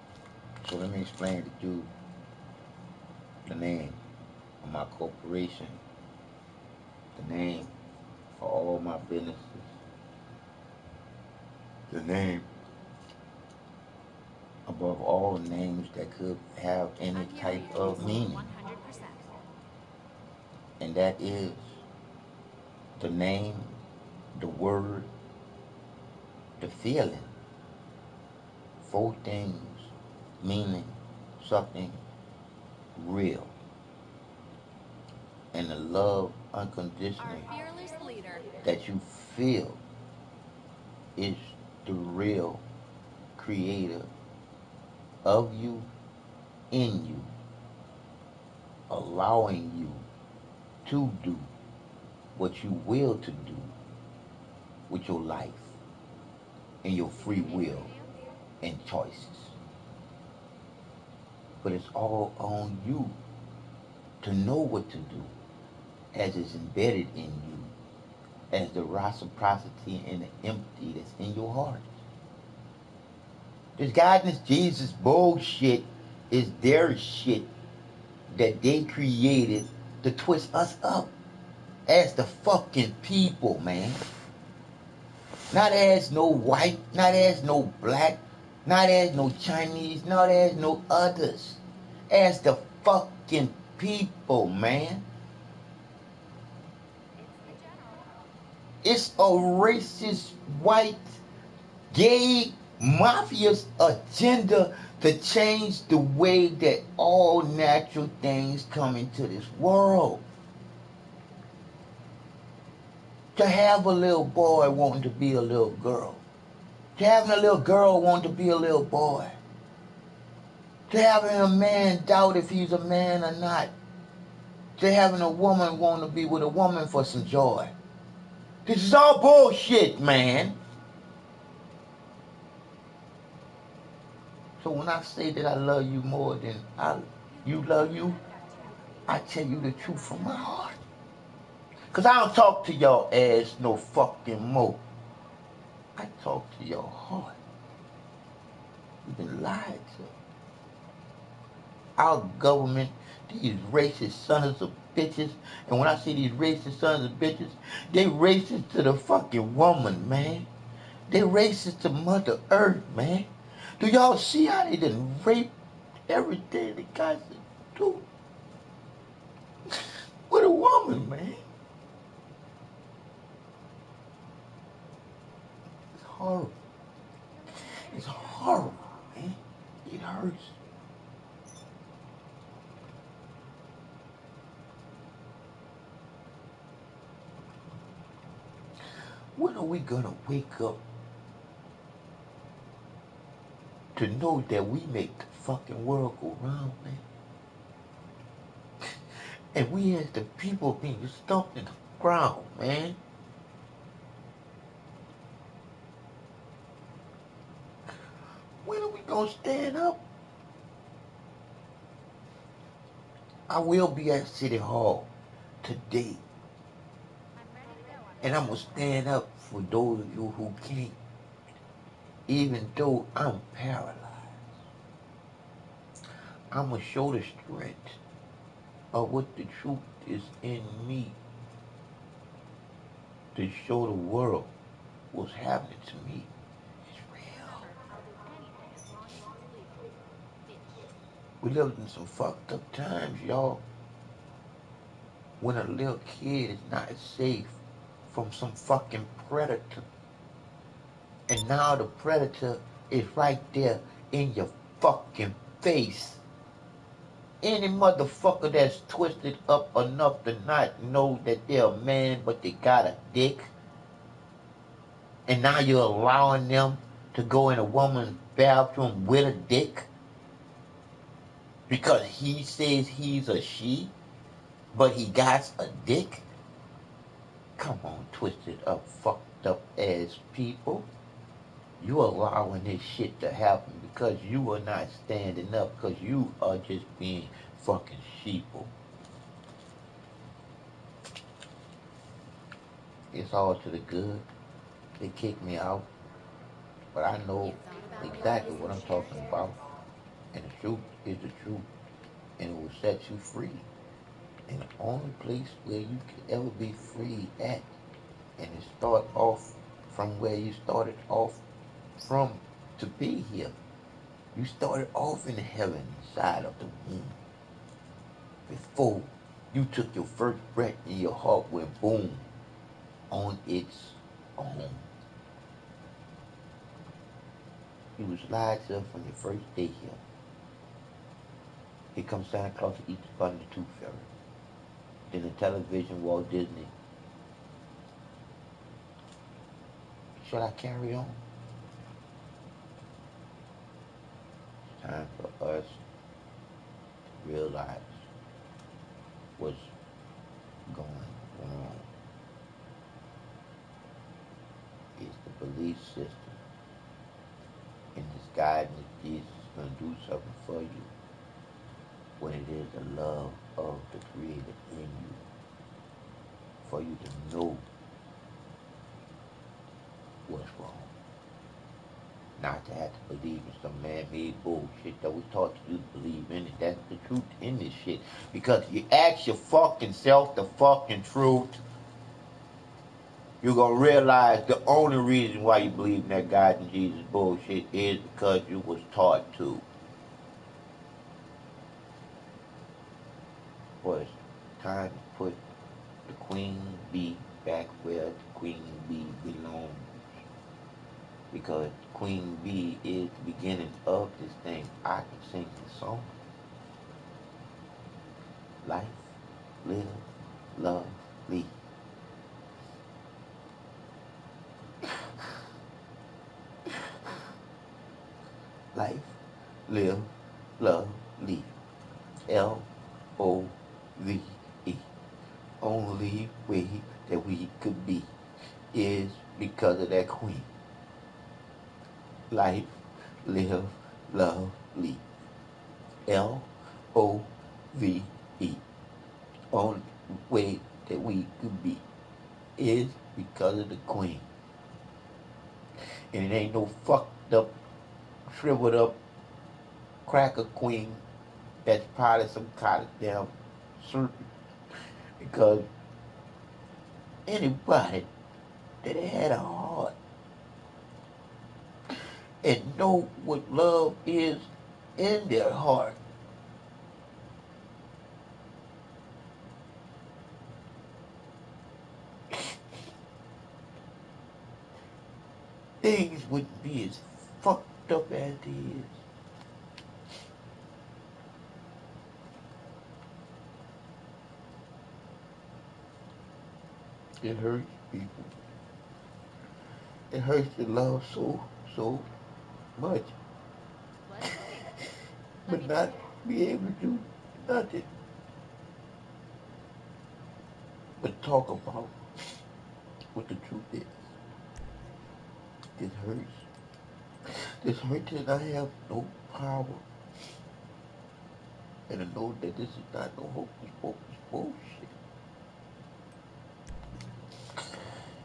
So let me explain to you the name of my corporation, the name for all my businesses, the name above all names that could have any type of meaning, 100%. and that is the name, the word, the feeling. Four things meaning something real. And the love unconditionally that you feel is the real creator of you, in you, allowing you to do what you will to do with your life and your free will and choices. But it's all on you to know what to do as it's embedded in you as the reciprocity and the empty that's in your heart. This God Jesus bullshit is their shit that they created to twist us up as the fucking people, man. Not as no white, not as no black, not as no Chinese, not as no others. As the fucking people, man. It's a racist, white, gay, mafia's agenda to change the way that all natural things come into this world. To have a little boy wanting to be a little girl. To having a little girl wanting to be a little boy. To having a man doubt if he's a man or not. To having a woman want to be with a woman for some joy. This is all bullshit, man. So when I say that I love you more than I, you love you, I tell you the truth from my heart. Cause I don't talk to y'all ass no fucking more. I talk to your heart. You've been lied to. Our government, these racist sons of bitches, and when I see these racist sons of bitches, they racist to the fucking woman, man. They racist to Mother Earth, man. Do y'all see how they done rape everything got to do? With a woman, man. It's horrible. It's horrible, man. It hurts. When are we gonna wake up to know that we make the fucking world go round, man? And we as the people being stumped in the ground, man. Stand up? I will be at City Hall today, to and I'm gonna stand up for those of you who can't, even though I'm paralyzed. I'm gonna show the strength of what the truth is in me to show the world what's happening to me is real. Anything as long as it's legal. Bitch. We lived in some fucked up times, y'all. When a little kid is not safe from some fucking predator. And now the predator is right there in your fucking face. Any motherfucker that's twisted up enough to not know that they're a man but they got a dick. And now you're allowing them to go in a woman's bathroom with a dick. Because he says he's a she, but he got a dick. Come on, twisted up, fucked up ass people. You allowing this shit to happen because you are not standing up because you are just being fucking sheeple. It's all to the good. They kicked me out, but I know exactly what I'm talking about. And the truth is the truth, and it will set you free. And the only place where you can ever be free at, and it start off from where you started off from to be here. You started off in the heaven side of the womb before you took your first breath and your heart went boom on its own. You was lied to from your first day here. Here comes Santa Claus to eat the bun the tooth fairy. Then the television, Walt Disney. Should I carry on? It's time for us to realize what's going wrong. It's the belief system. And this guidance Jesus is going to do something for you when it is the love of the Creator in you. For you to know what's wrong. Not to have to believe in some man-made bullshit that was taught to you to believe in it. That's the truth in this shit. Because you ask your fucking self the fucking truth, you're gonna realize the only reason why you believe in that God and Jesus bullshit is because you was taught to. It's time to put the queen bee back where the queen bee belongs. Because queen bee is the beginning of this thing. I can sing the song. Life, live, love, lead. Life, live, love, lead. L O V E. Only way that we could be is because of that queen. Life, live, love, lead. L O V E. Only way that we could be is because of the queen. And it ain't no fucked up, shriveled up cracker queen that's part of some kind of damn serpent. Because anybody that had a heart and know what love is in their heart things wouldn't be as fucked up as it is. It hurts people. It hurts to love so, so much, but not be able to do nothing but talk about what the truth is. This hurts. This hurts and I have no power. And I know that this is not no hocus pocus bullshit.